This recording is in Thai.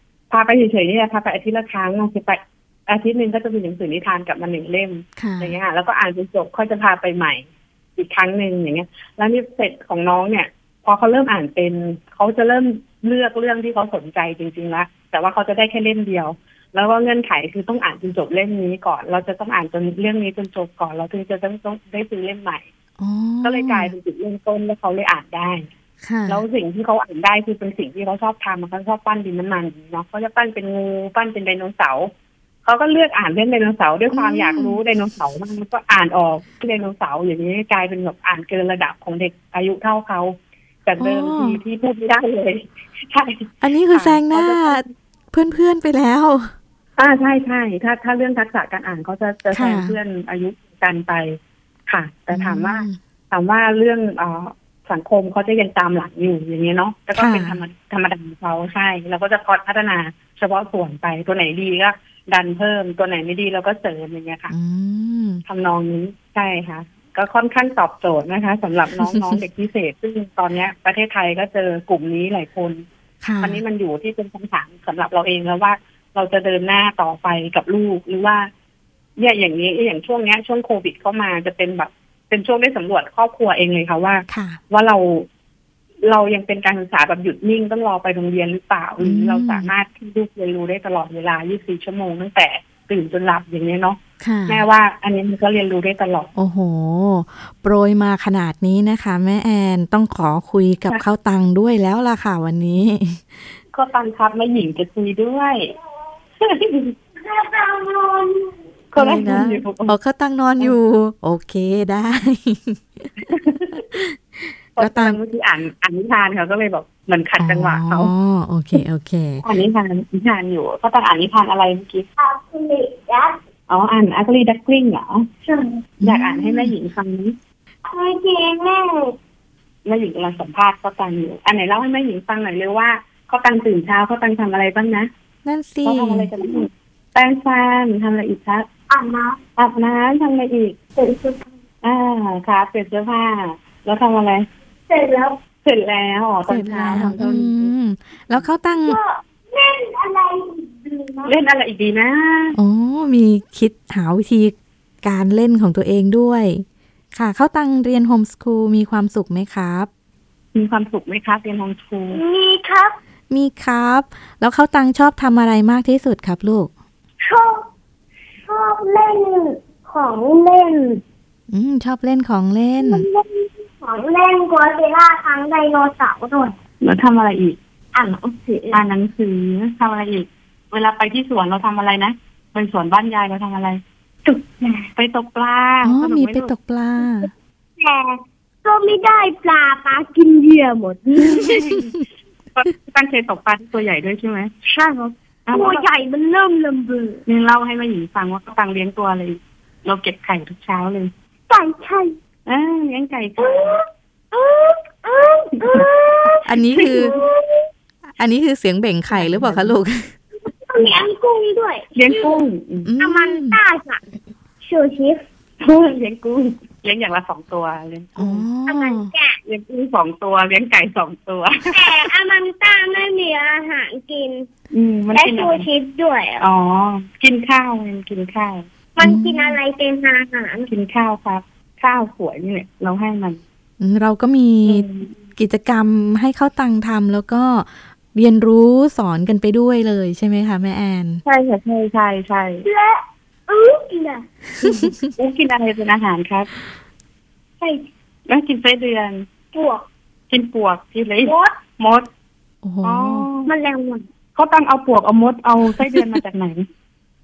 พาไปเฉยๆนี่แหละพาไปอาทิตย์ละครั้งบางทีไปอาทิตย์หนึ่งก็จะมีหนังสือนิทานกลับมาหนึ่งเล่ม ค่ะ อย่างเงี้ยค่ะแล้วก็อ่านจนจบเขาจะพาไปใหม่ อีกครั้งหนึ่งอย่างเงี้ย แล้วนี่เสร็จของน้องเนี่ย พอเขาเริ่มอ่านเป็นเขาจะเริ่มเลือกเรื่องที่เขาสนใจจริงๆละแต่ว่าเขาจะได้แค่เล่มเดียว แล้วก็เงื่อนไขคือต้องอ่านจนจบเล่มนี้ก่อน เราจะต้องอ่านจนเรื่องนี้จนจบก่อนเราถึงจะต้องต้องได้ซื้อเล่มใหม่ อ๋อ ก็เลยกลายเป็นจุดเริ่มต้นแล้วเขาเลยอ่านได้ ค่ะ แล้วสิ่งที่เขาอ่านได้คือเป็นสิ่งที่เขาชอบทำเขาชอบปั้นดินน้ำมันเนาะเขาจะปั้นเป็นงูปั้นเป็นไดโนเสาร์เขาก็เลือกอ่านเรื่องไดโนเสาร์ด้วยความอยากรู้ไดโนเสาร์มากมันก็อ่านออกไดโนเสาร์อย่างนี้กลายเป็นแบบอ่านเกินระดับของเด็กอายุเท่าเขาจากเดิมทีที่พูดไม่ได้เลย ใช่ อันนี้คือ ค่ะ แซงหน้า เขาจะ เพื่อนๆไปแล้ว อ่าใช่ใช่ถ้าถ้าเรื่องทักษะการอ่านเขาจะจะแซง ค่ะ เพื่อนอายุกันไปค่ะ แต่ถามว่า อื ถามว่าเรื่องเออสังคมเขาจะยังตามหลังอยู่อย่างนี้ยเนาะแล้วก็ ค่ะ เป็นธรรมธรรมดาของเขาใช่เราก็จะพอพัฒนาเฉพาะส่วนไปตัวไหนดีก็ดันเพิ่มตัวไหนไม่ดีเราก็เสริมอย่างเงี้ยค่ะ อืม ทำนองนี้ใช่ค่ะ ก็ค่อนข้างตอบโจทย์นะคะสำหรับน้อง ๆ เด็กพิเศษ ซึ่งตอนเนี้ยประเทศไทยก็เจอกลุ่มนี้หลายคน ค่ะ อันนี้มันอยู่ที่เป็นคำถามสำหรับเราเองแล้วว่าเราจะเดินหน้าต่อไปกับลูกหรือว่าเนี่ยอย่างนี้อย่างช่วงเนี้ยช่วงโควิดเข้ามาจะเป็นแบบเป็นช่วงได้สำรวจครอบครัวเองเลยค่ะว่า ค่ะ ว่าเราเรายังเป็นการศึกษาแบบหยุดนิ่งต้องรอไปโรงเรียนหรือเปล่าหรือ ม เราสามารถที่ลูกเรียนรู้ได้ตลอดเวลา 24 ชั่วโมงตั้งแต่ตื่นจนหลับอย่างนี้ยเนาะ ค่ะ แม่ว่าอันนี้มันก็เรียนรู้ได้ตลอด โอ้โห โปรยมาขนาดนี้นะคะ แม่แอนต้องขอคุยกับ ค่ะ ข้าวตังด้วยแล้วล่ะค่ะวันนี้ ก็ตังครับแม่หญิงจะคุยด้วยคนละคนอยู่ ออเขาตั้งนอนอยู่ โอเคได้ ก็ ก็ ตั ตั้ ง ง เมื่อกี้อ่านอ่านนิทานเขาก็เลยแบบเหมือนขัดจังหวะเขา อ๋อโอเคโอเค อ่านนิทานนิทานอยู่เขาตังอ่านนิทานอะไรเมื่อกี้อ๋ออ่านอัคลีดักกลิ้งเหรออยากอ่านให้แม่หญิงฟังนิ แม่หญิงกำลังสัมภาษณ์ข้าวตังอยู่ อันไหนเล่าให้แม่หญิงฟังหน่อยเลยว่าข้าวตังตื่นเช้าข้าวตังทำอะไรบ้างนะ นั่นสิ เขาทำอะไรกันบ้างแปรงฟันทำอะไรอีกครับอาบน้ำทำอะไรอีก อ่าครับเปลี่ยนเสื้อผ้า แล้วทำอะไร เสร็จแล้วอ๋อต เส อน ร็จ เช้า แล้วอืทำเท่านี้ มแล้วเขาตั้ง เล่นอะไรอีกดีนะ อ๋อมีคิดหาวิธีการเล่นของตัวเองด้วย ค่ะเขาตั้งเรียนโฮมสคูลมีความสุขไหมครับ มีความสุขไหมครับเรียนโฮมสคูล มีครับ แล้วเขาตังชอบทำอะไรมากที่สุดครับลูก ของเล่น อืมชอบเล่นของเล่น ของเล่นกัวซิล่าทั้งไดโนเสาร์ด้วย แล้วทำอะไรอีก อ่านหนังสือ อ่านหนังสือทำอะไรอีก เวลาไปที่สวนเราทำอะไรนะไปสวนบ้านยายเราทำอะไร จุกนะ ไปตกปลา อ๋อ สนุกห มีไป ลูก ตกปลา แต่ก็ไม่ได้ปลาปลากินเหยื่อหมด ตั้งใจตกปลาที่ตัวใหญ่ด้วยใช่ไหม ใช่ครับ อ้าว ตัวใหญ่มันเริ่มลำเบือ นี่เล่าให้แม่หญิงฟังว่าก็ตังเลี้ยงตัวเลย เราเก็บไข่ทุกเช้าเลย ไก่ไข่ เอ้ยเลี้ยงไก่ อื้ ค่ะ ออื้ออื้ออื้อ อันนี้คือ อันนี้คือเสียงเบ่งไข่หรือเปล่าคะลูก เลี้ยงกุ้งด้วย เลี้ยงกุ้งอืม อื อามันต้าสักชูชิฟ เลี้ยงกุ้ง เลี้ยงอย่างละสองตัวเลี้ยง อ๋อ กุ้ง อามันต้า เลี้ยงกุ้งสองตัว เลี้ยงไก่สองตัว แต่อามันต้าไม่มีอาหารกิน อืมมัน และ กิน ชู อะไร ชิฟด้วยอ่ะ อ๋อ กินข้าวมันกินข้าว มันกินอะไรเป็นอาหาร กินข้าวครับ ข้าวสวยนี่แหละเราให้มัน เราก็มีกิจกรรมให้เข้าตังค์ทำแล้วก็เรียนรู้สอนกันไปด้วยเลยใช่ไหมคะแม่แอน ใช่ค่ะใช่ใช่ใช่ และอื้อน่ะ กุ้งกินอะไรเป็นอาหารครับ ไก่ แม่กินไส้เดือน ปวก กินปวกกินอะไรอีก มด มด โอ้โห อ๋อ แมลงวัน เขาตั้งเอาปวกเอามดเอาไส้เดือนมาจากไหน